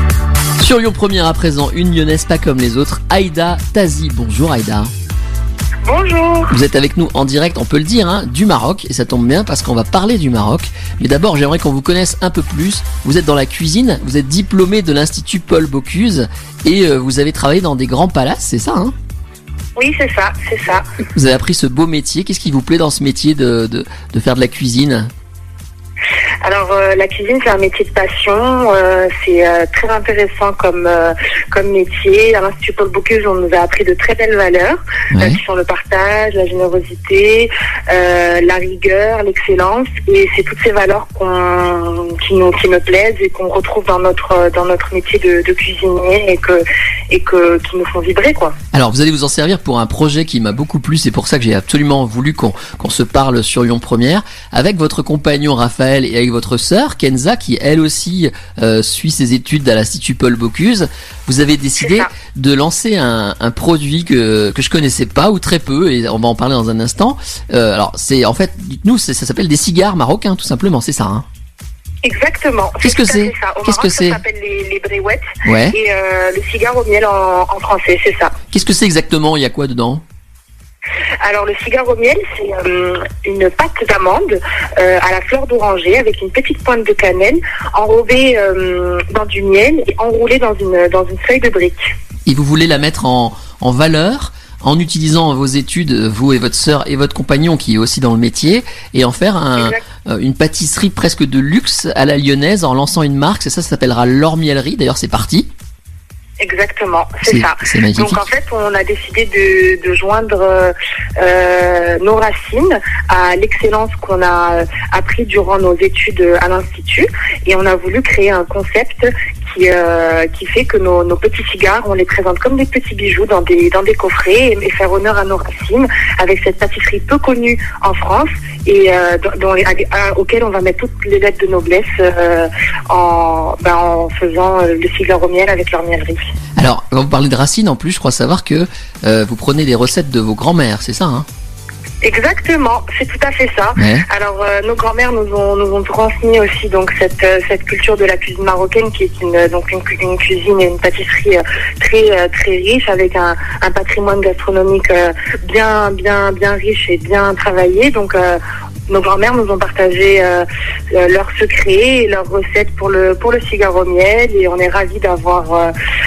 Sur Lyon Première à présent, une lyonnaise pas comme les autres, Aïda Tazi. Bonjour Aïda. Bonjour. Vous êtes avec nous en direct, on peut le dire, hein, du Maroc, et ça tombe bien parce qu'on va parler du Maroc. Mais d'abord, j'aimerais qu'on vous connaisse un peu plus. Vous êtes dans la cuisine, vous êtes diplômé de l'Institut Paul Bocuse, et euh, vous avez travaillé dans des grands palaces, c'est ça hein? Oui, c'est ça, c'est ça. Vous avez appris ce beau métier. Qu'est-ce qui vous plaît dans ce métier de, de, de faire de la cuisine? Alors euh, la cuisine c'est un métier de passion, euh, c'est euh, très intéressant comme comme métier. À l'Institut Paul Bocuse, on nous a appris de très belles valeurs qui sont le partage, la générosité, la rigueur, l'excellence et c'est toutes ces valeurs qu'on qui nous qui me plaisent et qu'on retrouve dans notre dans notre métier de, de cuisinier et que et que qui nous font vibrer quoi. Alors, vous allez vous en servir pour un projet qui m'a beaucoup plu. C'est pour ça que j'ai absolument voulu qu'on qu'on se parle sur Lyon Première avec votre compagnon Raphaël et avec votre sœur Kenza, qui elle aussi euh, suit ses études à l'Institut Paul Bocuse. Vous avez décidé de lancer un, un produit que que je connaissais pas ou très peu, et on va en parler dans un instant. Euh, alors, c'est en fait, dites-nous, ça s'appelle des cigares marocains, tout simplement, c'est ça. Hein? Exactement. Qu'est-ce que c'est Qu'est-ce que c'est Ça s'appelle les, les bréouettes ouais. et euh, le cigare au miel en, en français, c'est ça. Qu'est-ce que c'est exactement? Il y a quoi dedans? Alors le cigare au miel, c'est euh, une pâte d'amande euh, à la fleur d'oranger avec une petite pointe de cannelle enrobée euh, dans du miel et enroulée dans une dans une feuille de brique. et vous voulez la mettre en, en valeur en utilisant vos études, vous et votre sœur et votre compagnon qui est aussi dans le métier, et en faire un, une pâtisserie presque de luxe à la lyonnaise en lançant une marque. C'est ça, ça s'appellera l'Ormiellerie. D'ailleurs, c'est parti. Exactement, c'est ça. Donc en fait, on a décidé de, de joindre euh, euh, nos racines à l'excellence qu'on a euh, appris durant nos études à l'institut, et on a voulu créer un concept qui euh, qui fait que nos, petits cigares, on les présente comme des petits bijoux dans des coffrets et, faire honneur à nos racines avec cette pâtisserie peu connue en France et euh, à- auquel on va mettre toutes les lettres de noblesse euh, en ben, en faisant euh, le cigare au miel avec leur miellerie. Alors, quand vous parlez de racines, en plus, je crois savoir que euh, vous prenez des recettes de vos grands-mères, c'est ça hein? Exactement, c'est tout à fait ça. Ouais. Alors euh, nos grands-mères nous ont nous ont transmis aussi donc cette euh, cette culture de la cuisine marocaine qui est une euh, donc une, cu- une cuisine et une pâtisserie euh, très très riche avec un, un patrimoine gastronomique bien bien bien riche et bien travaillé. Donc nos grands-mères nous ont partagé leurs secrets et leurs recettes pour le pour le cigare au miel et on est ravis d'avoir